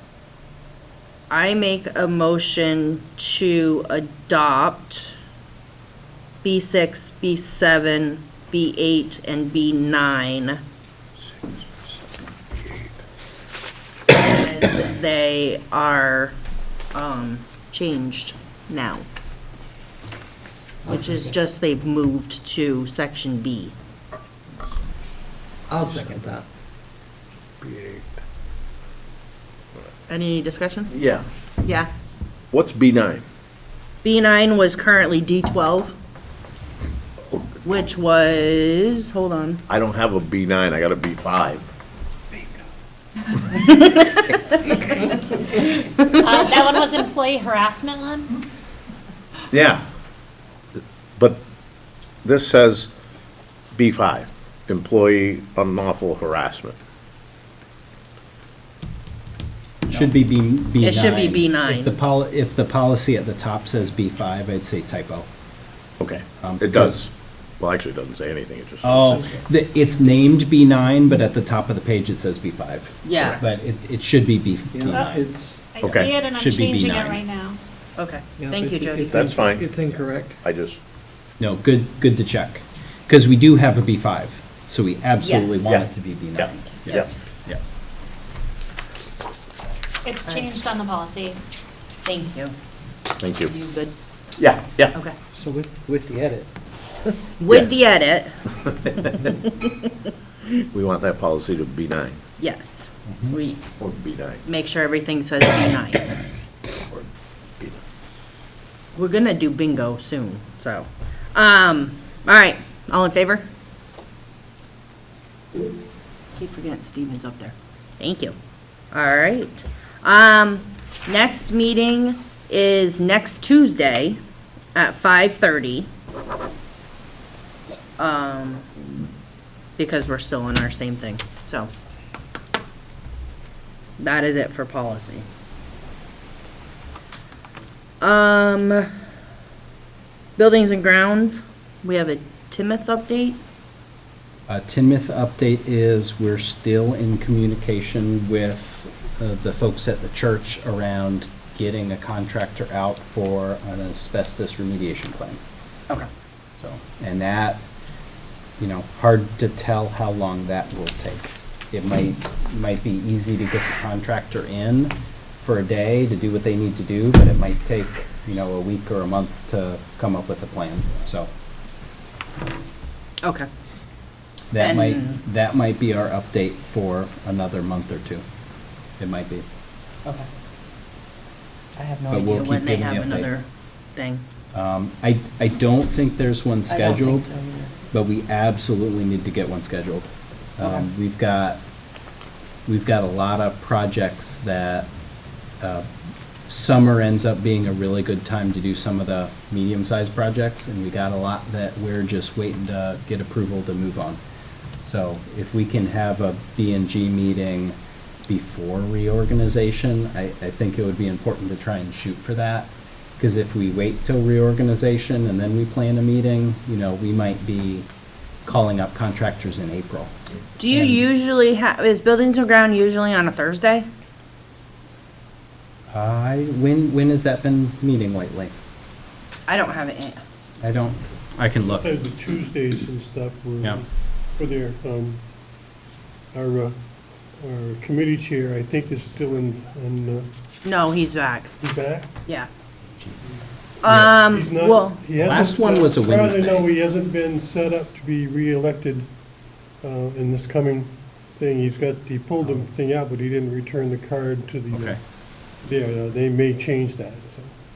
I make a motion to adopt B6, B7, B8, and B9 as they are um, changed now. Which is just they've moved to section B. I'll second that. Any discussion? Yeah. Yeah. What's B9? B9 was currently D12, which was, hold on, I don't have a B9, I got a B5. Uh, That one was employee harassment one? Yeah. But this says B5, employee unlawful harassment. Should be B, B9. It should be B9. If the poli, if the policy at the top says B5, I'd say typo. Okay. Um, Oh. It does, well, actually, it doesn't say anything, it just. The- It's named B9, but at the top of the page it says B5. Yeah. But it, it should be B- B9. It's, I see Okay. it and I'm Should be changing it B9. right now. okay. yeah, Thank you, it's- Jody. it's That's inc- fine. It's incorrect. I just, No, good, good to check. Because we do have a B5, so we absolutely Yes. want Yeah. it to be B9. yeah, yeah. Yeah. It's changed on the policy. Thank you. Thank you. You good? Yeah, yeah. Okay. So with, with the edit, With the edit, We want that policy to B9, yes. Mm-hmm. We or B9, make sure everything says B9. or B9. We're going to do bingo soon, so. Um, all right, all in favor? Keep forgetting Steven's up there. Thank you. All right. Um, next meeting is next Tuesday at five thirty. Um, because we're still in our same thing, so. That is it for policy. Um, buildings and grounds, we have a Timoth update. Uh, Tinmouth update is we're still in communication with uh, the folks at the church around getting a contractor out for an asbestos remediation plan. Okay. So, and that, you know, hard to tell how long that will take. It might, might be easy to get the contractor in for a day to do what they need to do, but it might take, you know, a week or a month to come up with a plan, so. Okay. Uh, That might, And- that might be our update for another month or two. It might be. Okay. I have no But we'll idea when keep they giving have the update. another thing. Um, I, I don't think there's one I don't think scheduled, so either. but we absolutely need to get one scheduled. Okay. Um, we've got, we've got a lot of projects that, uh, summer ends up being a really good time to do some of the medium-sized projects, and we got a lot that we're just waiting to get approval to move on. So if we can have a B and G meeting before reorganization, I, I think it would be important to try and shoot for that. Because if we wait till reorganization and then we plan a meeting, you know, we might be calling up contractors in April. Do you And- usually have, is buildings and ground usually on a Thursday? I, when, when has that been meeting lately? I don't have it. in- I don't, I can look. Uh, The Tuesdays and stuff Yeah. were, were there. Um, Our, uh, our committee chair, I think, is still in, in, uh, No, he's back. he's back. Yeah. Um, He's not- well, he hasn't- Last one was a Apparently, no, Wednesday. he hasn't been set up to be reelected uh, in this coming thing. He's got, he pulled the thing out, but he didn't return the card to the, Oh. uh, Okay. there, uh, they may change that, so.